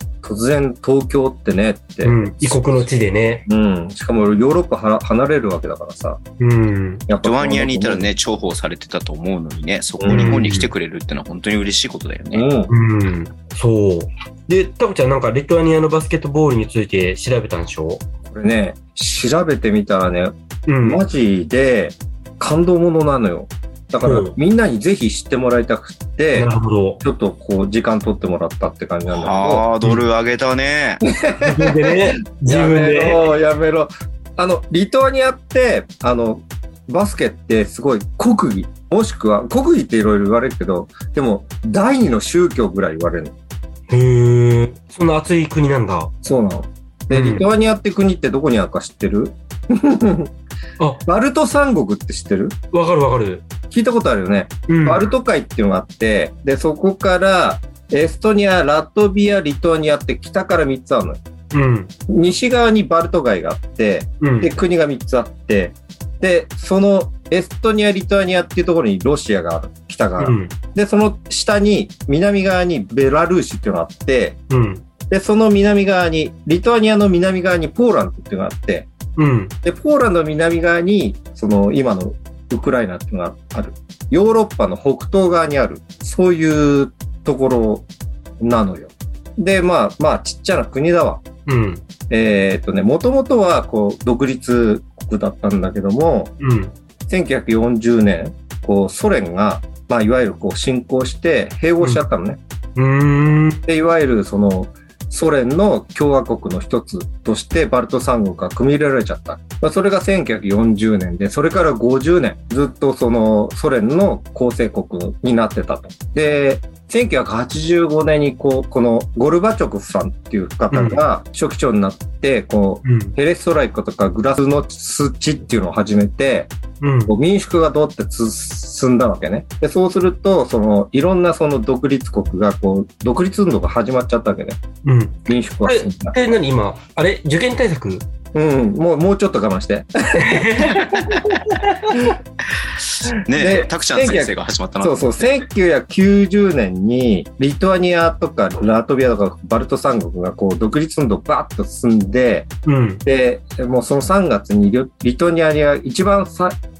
突然東京ってねって、ううんん。異国の地でね。しかもヨーロッパは離れるわけだからさ、うん。やっぱドアニアにいたら、ね、重宝されてたと思うのにね、そこ日本に来てくれるってのは本当に嬉しいことだようね。ん、うん。そう。で、タコちゃんなんかリトアニアのバスケットボールについて調べたんでしょこれね、調べてみたらね、うん。マジで感動ものなのよ。だからうん、みんなにぜひ知ってもらいたくってなる、ほど。ちょっとこう、時間取ってもらったって感じなんだけど、ハードル上げたね。自分でね。 自分やめで。ろやめろあのリトアニアってあのバスケってすごい国技もしくは国技っていろいろ言われるけどでも第二の宗教ぐらい言われるのへえ。そんな熱い国なんだ。そうなので、うんリトアニアって国ってどこにあるか知ってる あ、バルト三国って知ってるわかるわかる。聞いたことあるよね、うん。バルト海っていうのがあってでそこからエストニアラトビアリトアニアって北から3つあるのようん。西側にバルト海があってうんで、。国が3つあって、で、そのエストニア、リトアニアっていうところにロシアがある、北側。うん。で、その下に、南側にベラルーシっていうのがあって、うん。で、その南側に、リトアニアの南側にポーランドっていうのがあって、うん。で、ポーランドの南側に、その今のウクライナっていうのがある。ヨーロッパの北東側にある、そういうところなのよ。で、まあ、まあ、ちっちゃな国だわ。うん。えーっとね、もともとはこう独立国だったんだけども、うん。 1940年、こうソ連が、まあ、いわゆるこう侵攻して併合しちゃったのね。うーん。で、いわゆるそのソ連の共和国の一つとしてバルト三国が組み入れられちゃった。まあ、それが1940年で、それから50年、ずっとそのソ連の構成国になってたと。で、1985年にこう、このゴルバチョフさんっていう方が書記長になって、こう、うん。ペレストライコとかグラスノスチっていうのを始めて、うん。こう民主化がどうって進んだわけね。で、そうすると、その、いろんなその独立国が、こう、独立運動が始まっちゃったわけね。うん。民主化が進んだ。で、何今、あれ受験対策うん、もう、もうちょっと我慢して。ねでタクちゃん先生が始まったな。そうそう、1990年に、リトアニアとかラトビアとかバルト三国が、こう、独立運動バーッと進んで、 うん。で、もうその3月にリ、リトアニアが一番さ、